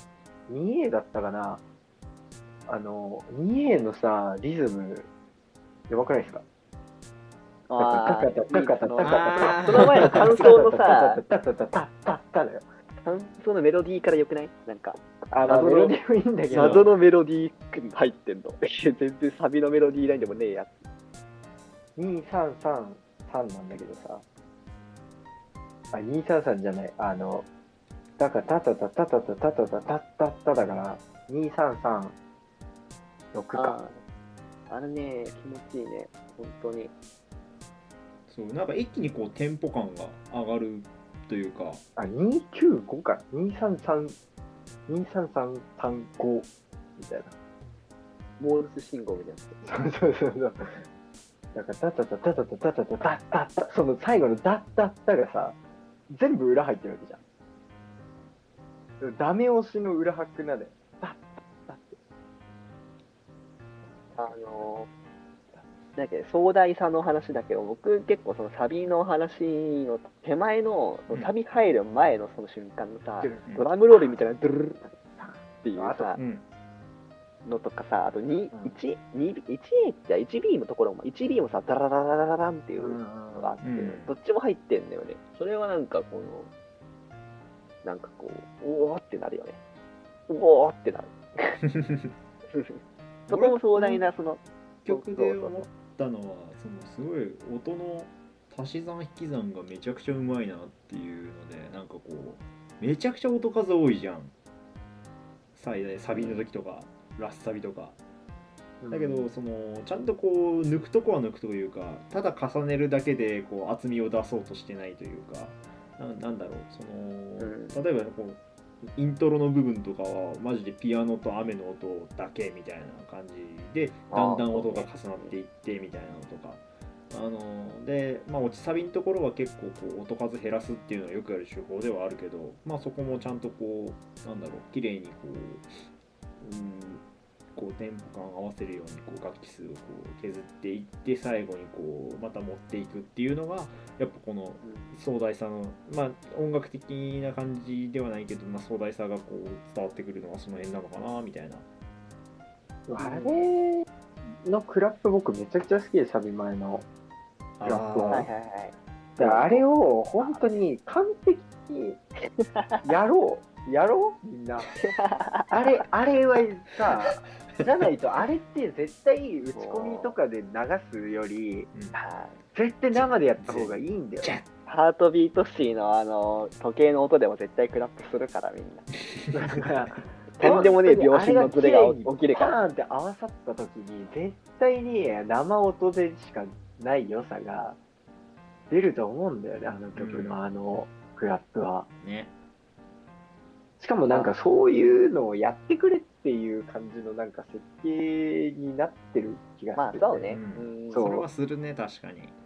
2A だったかな。あの、2A のさ、リズム、やばくないですかタカタタカタタカあータあーその前の感想のさ、タタタタタタタタだよ。感想のメロディーからよくないなんか、あの、謎のメロディーもいいんだけど。謎のメロディー入ってんの。全然サビのメロディーラインでもねえや。 2333なんだけどさあ233じゃないあのだからタタタタタタタタタタタタだから2336かあーあれね、気持ちいいね、本当に。ーそう、なんか一気にこう、テンポ感が上がるというか、あ295か23323335みたいモールス信号みたいなやなそうそうそうそうだからタタタタタタタタタタタタその最後のダッタッタがさ全部裏入ってるわけじゃんダメ押しの裏拍なんだよつ。あのー、なんか壮大さの話だけど、僕結構そのサビの話の手前のうん、サビ入る前のその瞬間のさ、うんドラムロールみたいなドゥルルルっていうあとさう、ん。のとかさ、あと2、ん1、2、1A って、1B のところも、1B もさ、ダラダラダラダランっていううんのがあって、うんどっちも入ってんだよね。それはなんかこの、なんかこう、おーってなるよね。おーっ てなる。そこも壮大な、その、曲で思ったのはそのすごい音の足し算引き算がめちゃくちゃうまいなっていうのでなんかこうめちゃくちゃ音数多いじゃん最大サビの時とかラッサビとかだけどそのちゃんとこう抜くとこは抜くというかただ重ねるだけでこう厚みを出そうとしてないというかななんだろううんその例えばこうイントロの部分とかはマジでピアノと雨の音だけみたいな感じであだーんだん音が重なっていってみたいなのとか。あのでまあ、落ちサビのところは結構こう音数減らすっていうのはよくやる手法ではあるけど、まあ、そこもちゃんとこうなんだろう綺麗にこううんこうテンポ感を合わせるようにこう楽器数をこう削っていって最後にこうまた持っていくっていうのがやっぱこの壮大さのまあ音楽的な感じではないけど、まあ、壮大さがこう伝わってくるのはその辺なのかなみたいな。あれのクラップ僕めちゃくちゃ好きでサビ前のあいやそうはーいはいはい。だからあれを本当に完璧にやろう やろうみんなあれあれはさじゃないとあれって絶対打ち込みとかで流すよりうんはい絶対生でやった方がいいんだよジャッハートビートシーのあの時計の音でも絶対クラップするからみんな。だからとんでもねえ秒針のズレが起きるかパら。ーンって合わさった時に絶対に生音でしかない良さが出ると思うんだよねあの曲の、うんあのクラップはねしかもなんかそういうのをやってくれっていう感じのなんか設計になってる気がますある、そうね。ううんそうそれはするね確かに。だか